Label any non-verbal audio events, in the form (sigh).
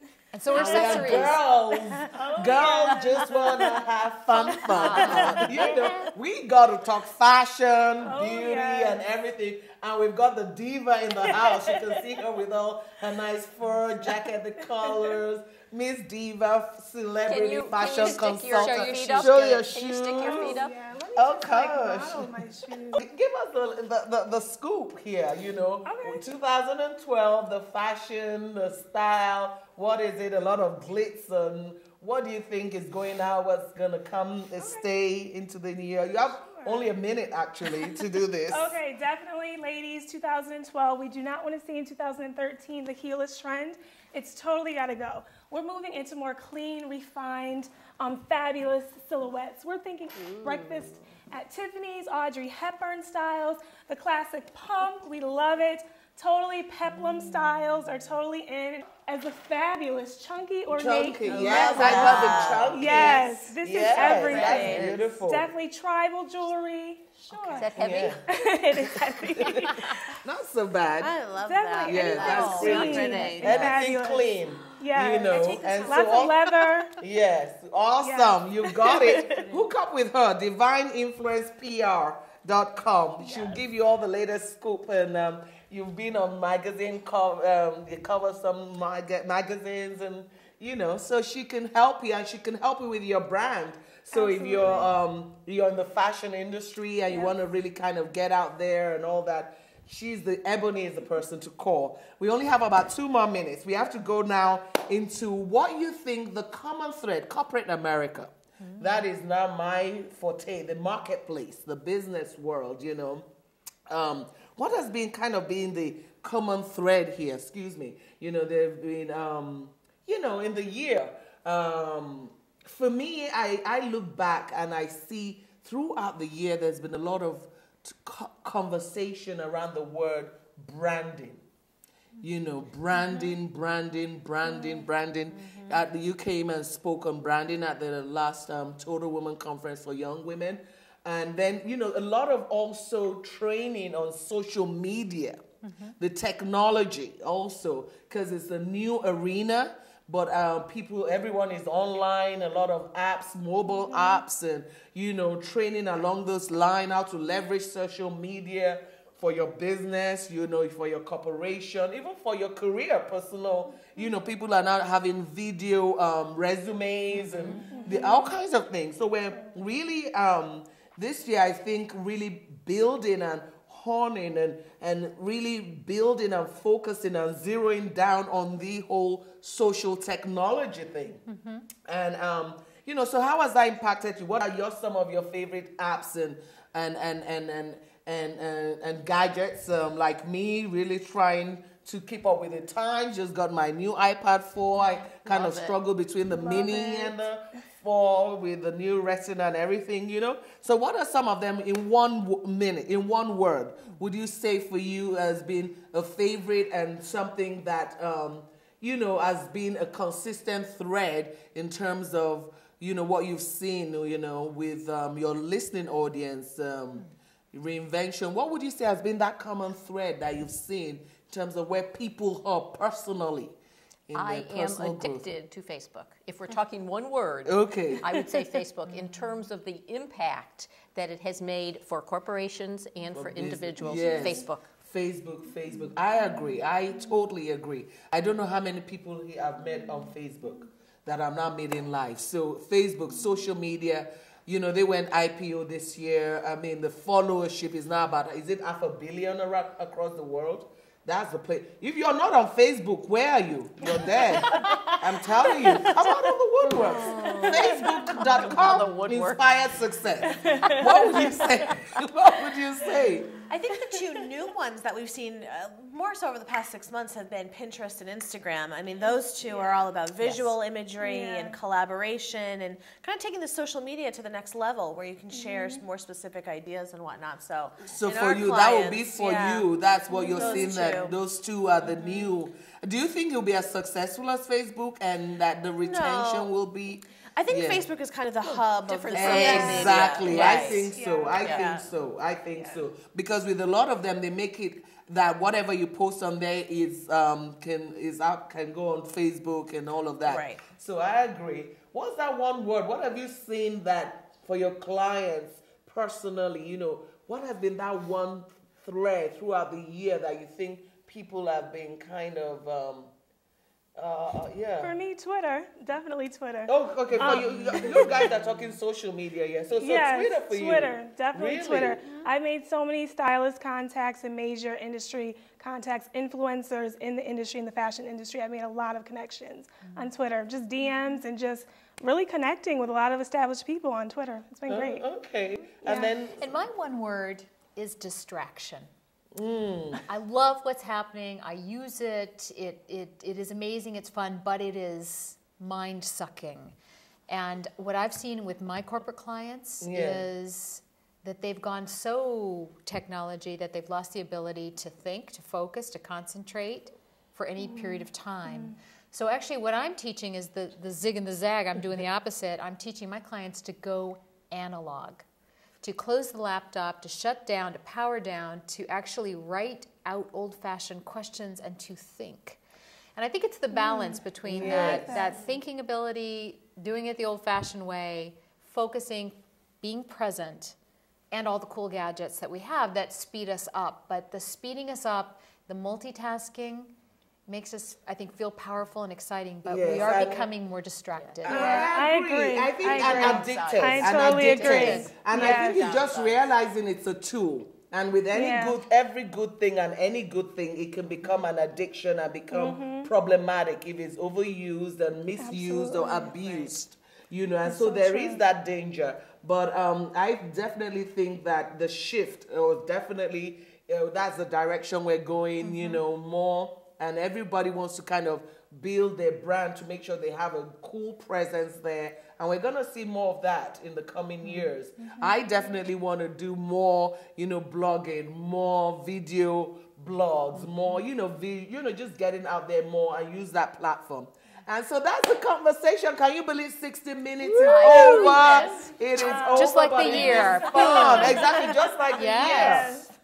And so we're And accessories. girls, (laughs) oh, girls just wanna have fun, fun. you know, we got to talk fashion, oh, beauty, yes. and everything. And we've got the diva in the house. You can see her with all her nice fur jacket, the colors. Miss Diva, celebrity Can you, can fashion you stick your consultant. feet up? Show your Can shoes. you stick your feet up? Yeah, let me Oh, just gosh. model my (laughs) shoes. Give us the, the, the, the scoop here, you know. Okay. 2012, the fashion, the style, what is it? A lot of glitz and what do you think is going out? What's going to come and stay into the new year? You have only a minute actually to do (laughs) this. Okay, definitely, ladies. 2012. We do not want to see in 2013 the heelless trend. It's totally got to go. We're moving into more clean, refined, um, fabulous silhouettes. We're thinking breakfast at Tiffany's, Audrey Hepburn styles, the classic pump. We love it. Totally peplum styles are totally in as a fabulous chunky ornate. Chunky, yes, I love the chunky. Yes, this is everything. That's beautiful. Definitely tribal jewelry. Sure. Is that heavy? Yeah. (laughs) it is heavy. (laughs) Not so bad. I love Definitely. Yes, anything that's clean pretty. is Anything fabulous. clean. Yeah. You know, and lots so all- of (laughs) leather. Yes, awesome. You got it. Hook up with her, divineinfluencepr.com. She'll give you all the latest scoop. And um, you've been on magazine, co- um, you cover some mag- magazines, and you know, so she can help you and she can help you with your brand. So if you're um, you're in the fashion industry and you want to really kind of get out there and all that, she's the Ebony is the person to call. We only have about two more minutes. We have to go now into what you think the common thread, corporate America. That is now my forte, the marketplace, the business world. You know, um, what has been kind of been the common thread here. Excuse me. You know, there've been, um, you know, in the year. Um, for me, I, I look back and I see throughout the year there's been a lot of t- conversation around the word branding. You know, branding, branding, branding, branding. At the UK came and spoke on branding at the last um, Total Women Conference for Young Women. And then, you know, a lot of also training on social media, the technology also, because it's a new arena but uh, people, everyone is online. A lot of apps, mobile apps, and you know, training along those lines, how to leverage social media for your business, you know, for your corporation, even for your career, personal. You know, people are now having video um, resumes and the, all kinds of things. So we're really um, this year, I think, really building and honing and, and really building and focusing and zeroing down on the whole social technology thing. And, um, you know, so how has that impacted you? What are your, some of your favorite apps and, and, and, and, and, and, and, and gadgets? Um, like me, really trying to keep up with the times. Just got my new iPad 4. I kind Love of it. struggle between the mini and the 4 with the new retina and everything, you know? So, what are some of them in one minute, in one word, would you say for you as being a favorite and something that, um, you know, has been a consistent thread in terms of, you know, what you've seen, you know, with um, your listening audience? Um, reinvention. What would you say has been that common thread that you've seen in terms of where people are personally in I am personal growth? addicted to Facebook. If we're talking one word, Okay. I would say (laughs) Facebook in terms of the impact that it has made for corporations and for business. individuals. Yes. Facebook. Facebook, Facebook. I agree. I totally agree. I don't know how many people I've met on Facebook that I'm not meeting live. So Facebook, social media, you know, they went IPO this year. I mean, the followership is now about, is it half a billion around, across the world? That's the place. If you're not on Facebook, where are you? You're dead. (laughs) I'm telling you. Come out of the woodworks. Facebook.com woodwork. inspired success. What would you say? (laughs) What would you say? I think the two new ones that we've seen uh, more so over the past six months have been Pinterest and Instagram. I mean, those two are all about visual imagery Yeah. and collaboration and kind of taking the social media to the next level where you can share Mm-hmm. more specific ideas and whatnot. So, So for our you, that will be for yeah. you. That's what you're Those seeing that those two are the new. Do you think it'll be as successful as Facebook and that the retention No. will be? I think Yeah. Facebook is kind of the hub of different the social social media. Exactly. I think so. I Yeah. think so. I think so. Because with a lot of them, they make it that whatever you post on there is um, can is out can go on Facebook and all of that. Right. So I agree. What's that one word? What have you seen that for your clients personally? You know, what has been that one thread throughout the year that you think people have been kind of um, uh, yeah. For me, Twitter, definitely Twitter. Oh, okay. For you, you you guys are talking social media, yeah. So, so yes, Twitter for you. Twitter, definitely Really? Twitter. I made so many stylist contacts and major industry contacts, influencers in the industry, in the fashion industry. I made a lot of connections Mm-hmm. on Twitter, just DMs and just really connecting with a lot of established people on Twitter. It's been Uh, great. okay. Yeah. And then And my one word is distraction. Mm. I love what's happening. I use it. It, it. it is amazing. It's fun, but it is mind sucking. And what I've seen with my corporate clients Yeah. is that they've gone so technology that they've lost the ability to think, to focus, to concentrate for any period of time. So actually, what I'm teaching is the, the zig and the zag. I'm doing the opposite. I'm teaching my clients to go analog to close the laptop, to shut down, to power down, to actually write out old fashioned questions and to think. And I think it's the mm. balance between that, that thinking ability, doing it the old fashioned way, focusing, being present, and all the cool gadgets that we have that speed us up. But the speeding us up, the multitasking, makes us, I think, feel powerful and exciting, but Yes, we are I- becoming more distracted. Yeah. I agree. I think I and agree. addicted. I and totally addicted. agree. And I think it's just realizing it's a tool. And with any Yeah. good, every good thing and any good thing, it can become an addiction and become Mm-hmm. problematic if it's overused and misused or abused. You know, and so, so there is true. that danger. But um, I definitely think that the shift, or definitely uh, that's the direction we're going, you know, more. And everybody wants to kind of build their brand to make sure they have a cool presence there. And we're going to see more of that in the coming mm-hmm. years. Mm-hmm. I definitely want to do more, you know, blogging, more video blogs, mm-hmm. more, you know, vi- you know, just getting out there more and use that platform. And so that's the conversation. Can you believe 60 minutes is over? Yes. It is over. Just like the year. Fun. (laughs) exactly, just like the year.